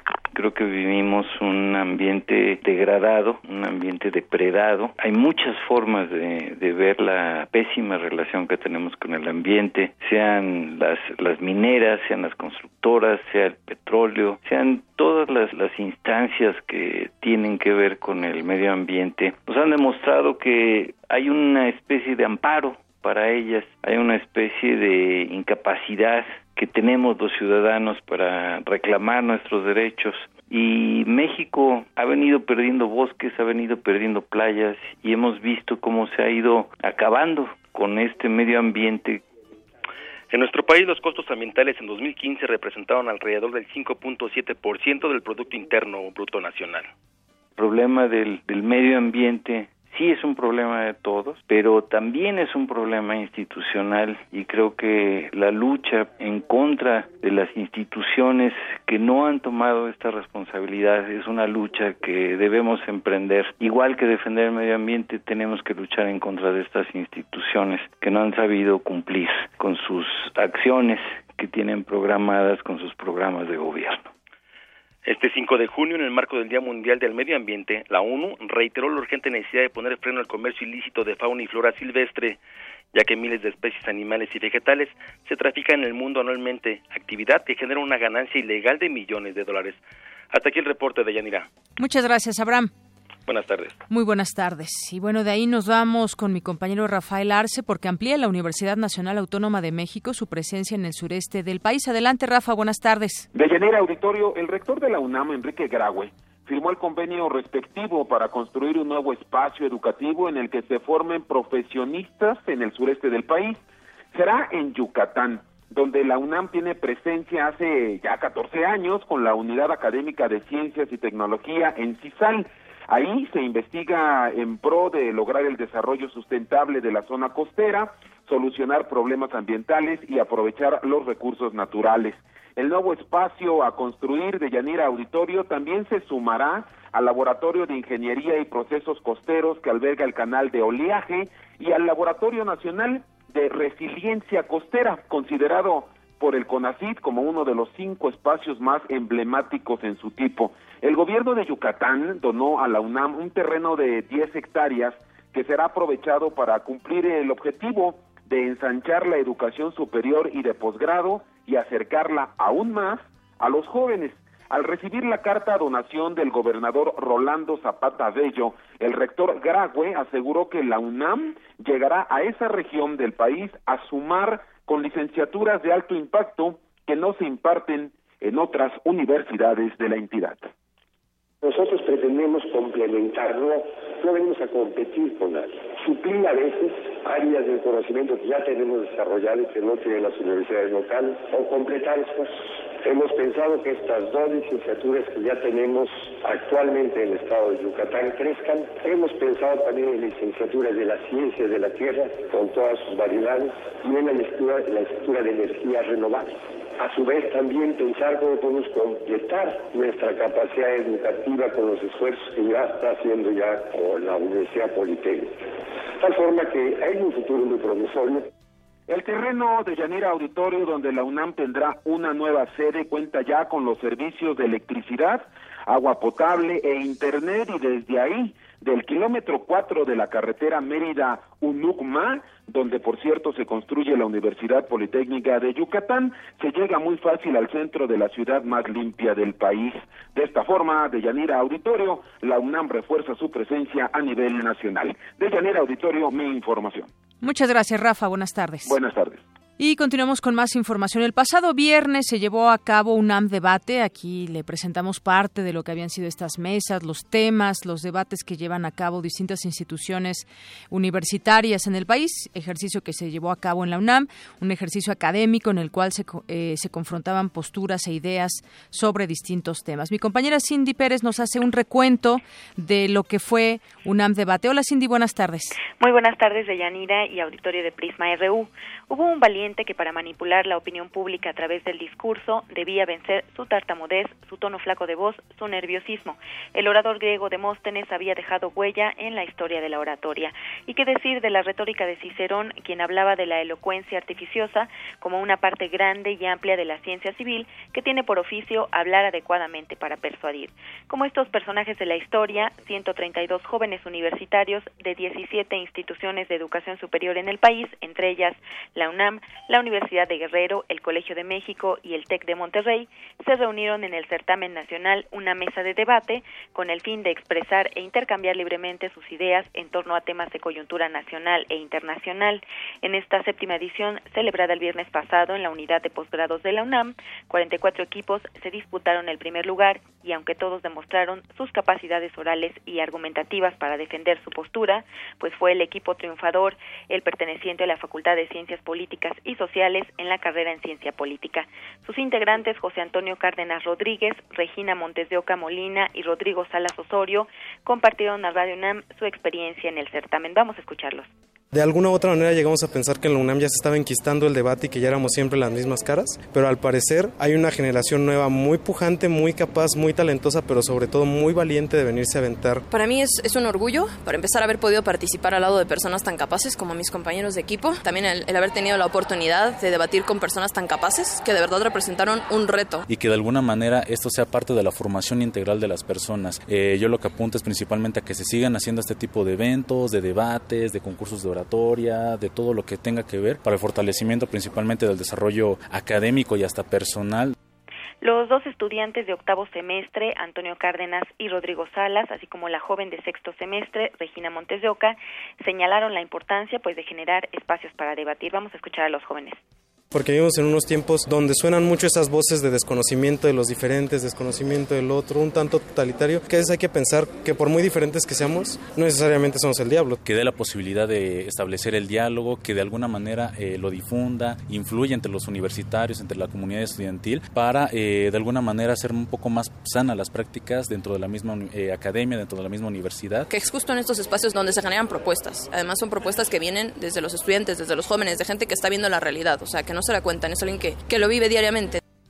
Creo que vivimos un ambiente degradado, un ambiente depredado. Hay muchas formas de, de, ver la pésima relación que tenemos con el ambiente, sean las, las mineras, sean las constructoras, sea el petróleo, sean todas las, las instancias que tienen que ver con el medio ambiente. Nos han demostrado que hay una especie de amparo para ellas, hay una especie de incapacidad que tenemos los ciudadanos para reclamar nuestros derechos y México ha venido perdiendo bosques, ha venido perdiendo playas y hemos visto cómo se ha ido acabando con este medio ambiente. En nuestro país los costos ambientales en 2015 representaron alrededor del 5.7% del Producto Interno Bruto Nacional. El problema del, del medio ambiente sí es un problema de todos, pero también es un problema institucional y creo que la lucha en contra de las instituciones que no han tomado esta responsabilidad es una lucha que debemos emprender. Igual que defender el medio ambiente, tenemos que luchar en contra de estas instituciones que no han sabido cumplir con sus acciones que tienen programadas con sus programas de gobierno. Este 5 de junio, en el marco del Día Mundial del Medio Ambiente, la ONU reiteró la urgente necesidad de poner freno al comercio ilícito de fauna y flora silvestre, ya que miles de especies animales y vegetales se trafican en el mundo anualmente, actividad que genera una ganancia ilegal de millones de dólares. Hasta aquí el reporte de Yanira. Muchas gracias, Abraham. Buenas tardes. Muy buenas tardes. Y bueno, de ahí nos vamos con mi compañero Rafael Arce porque amplía la Universidad Nacional Autónoma de México su presencia en el sureste del país. Adelante, Rafa, buenas tardes. De Llanera Auditorio, el rector de la UNAM, Enrique Graue, firmó el convenio respectivo para construir un nuevo espacio educativo en el que se formen profesionistas en el sureste del país. Será en Yucatán donde la UNAM tiene presencia hace ya 14 años con la Unidad Académica de Ciencias y Tecnología en CISAL. Ahí se investiga en pro de lograr el desarrollo sustentable de la zona costera, solucionar problemas ambientales y aprovechar los recursos naturales. El nuevo espacio a construir de Yanira Auditorio también se sumará al Laboratorio de Ingeniería y Procesos Costeros que alberga el canal de oleaje y al Laboratorio Nacional de Resiliencia Costera, considerado por el CONACYT como uno de los cinco espacios más emblemáticos en su tipo. El gobierno de Yucatán donó a la UNAM un terreno de 10 hectáreas que será aprovechado para cumplir el objetivo de ensanchar la educación superior y de posgrado y acercarla aún más a los jóvenes. Al recibir la carta donación del gobernador Rolando Zapata Bello, el rector Grague aseguró que la UNAM llegará a esa región del país a sumar con licenciaturas de alto impacto que no se imparten en otras universidades de la entidad. Nosotros pretendemos complementar, no, venimos a competir con nadie. Suplir a veces áreas del conocimiento que ya tenemos desarrolladas que no tienen las universidades locales o completar esfuerzos. Hemos pensado que estas dos licenciaturas que ya tenemos actualmente en el estado de Yucatán crezcan. Hemos pensado también en licenciaturas de las ciencias de la tierra con todas sus variedades y en la lectura, la lectura de energías renovables a su vez también pensar cómo podemos completar nuestra capacidad educativa con los esfuerzos que ya está haciendo ya la Universidad Politécnica. De tal forma que hay un futuro muy promisorio. El terreno de Llanera Auditorio, donde la UNAM tendrá una nueva sede, cuenta ya con los servicios de electricidad, agua potable e internet y desde ahí del kilómetro 4 de la carretera Mérida-Unucma, donde por cierto se construye la Universidad Politécnica de Yucatán, se llega muy fácil al centro de la ciudad más limpia del país. De esta forma, de Yanira Auditorio, la UNAM refuerza su presencia a nivel nacional. De Yanira Auditorio, mi información. Muchas gracias, Rafa. Buenas tardes. Buenas tardes. Y continuamos con más información. El pasado viernes se llevó a cabo un AM debate. Aquí le presentamos parte de lo que habían sido estas mesas, los temas, los debates que llevan a cabo distintas instituciones universitarias en el país. Ejercicio que se llevó a cabo en la UNAM, un ejercicio académico en el cual se, eh, se confrontaban posturas e ideas sobre distintos temas. Mi compañera Cindy Pérez nos hace un recuento de lo que fue un AM debate. Hola Cindy, buenas tardes. Muy buenas tardes, Deyanira y auditorio de Prisma RU. Hubo un valiente que para manipular la opinión pública a través del discurso debía vencer su tartamudez, su tono flaco de voz, su nerviosismo. El orador griego Demóstenes había dejado huella en la historia de la oratoria. ¿Y qué decir de la retórica de Cicerón, quien hablaba de la elocuencia artificiosa como una parte grande y amplia de la ciencia civil que tiene por oficio hablar adecuadamente para persuadir? Como estos personajes de la historia, 132 jóvenes universitarios de 17 instituciones de educación superior en el país, entre ellas la UNAM, la Universidad de Guerrero, el Colegio de México y el TEC de Monterrey se reunieron en el certamen nacional una mesa de debate con el fin de expresar e intercambiar libremente sus ideas en torno a temas de coyuntura nacional e internacional. En esta séptima edición, celebrada el viernes pasado en la unidad de posgrados de la UNAM, 44 equipos se disputaron el primer lugar y aunque todos demostraron sus capacidades orales y argumentativas para defender su postura, pues fue el equipo triunfador el perteneciente a la Facultad de Ciencias Políticas y Sociales en la carrera en Ciencia Política. Sus integrantes José Antonio Cárdenas Rodríguez, Regina Montes de Oca Molina y Rodrigo Salas Osorio compartieron a Radio UNAM su experiencia en el certamen. Vamos a escucharlos. De alguna u otra manera llegamos a pensar que en la UNAM ya se estaba enquistando el debate y que ya éramos siempre las mismas caras, pero al parecer hay una generación nueva muy pujante, muy capaz, muy talentosa, pero sobre todo muy valiente de venirse a aventar. Para mí es, es un orgullo, para empezar, haber podido participar al lado de personas tan capaces como mis compañeros de equipo, también el, el haber tenido la oportunidad de debatir con personas tan capaces que de verdad representaron un reto. Y que de alguna manera esto sea parte de la formación integral de las personas. Eh, yo lo que apunto es principalmente a que se sigan haciendo este tipo de eventos, de debates, de concursos de de todo lo que tenga que ver para el fortalecimiento principalmente del desarrollo académico y hasta personal. Los dos estudiantes de octavo semestre, Antonio Cárdenas y Rodrigo Salas, así como la joven de sexto semestre, Regina Montes de Oca, señalaron la importancia pues de generar espacios para debatir. Vamos a escuchar a los jóvenes porque vivimos en unos tiempos donde suenan mucho esas voces de desconocimiento de los diferentes, desconocimiento del otro, un tanto totalitario, que a veces hay que pensar que por muy diferentes que seamos, no necesariamente somos el diablo. Que dé la posibilidad de establecer el diálogo, que de alguna manera eh, lo difunda, influye entre los universitarios, entre la comunidad estudiantil, para eh, de alguna manera hacer un poco más sana las prácticas dentro de la misma eh, academia, dentro de la misma universidad. Que es justo en estos espacios donde se generan propuestas. Además son propuestas que vienen desde los estudiantes, desde los jóvenes, de gente que está viendo la realidad, o sea, que no se la cuentan, es alguien que, que lo vive diariamente.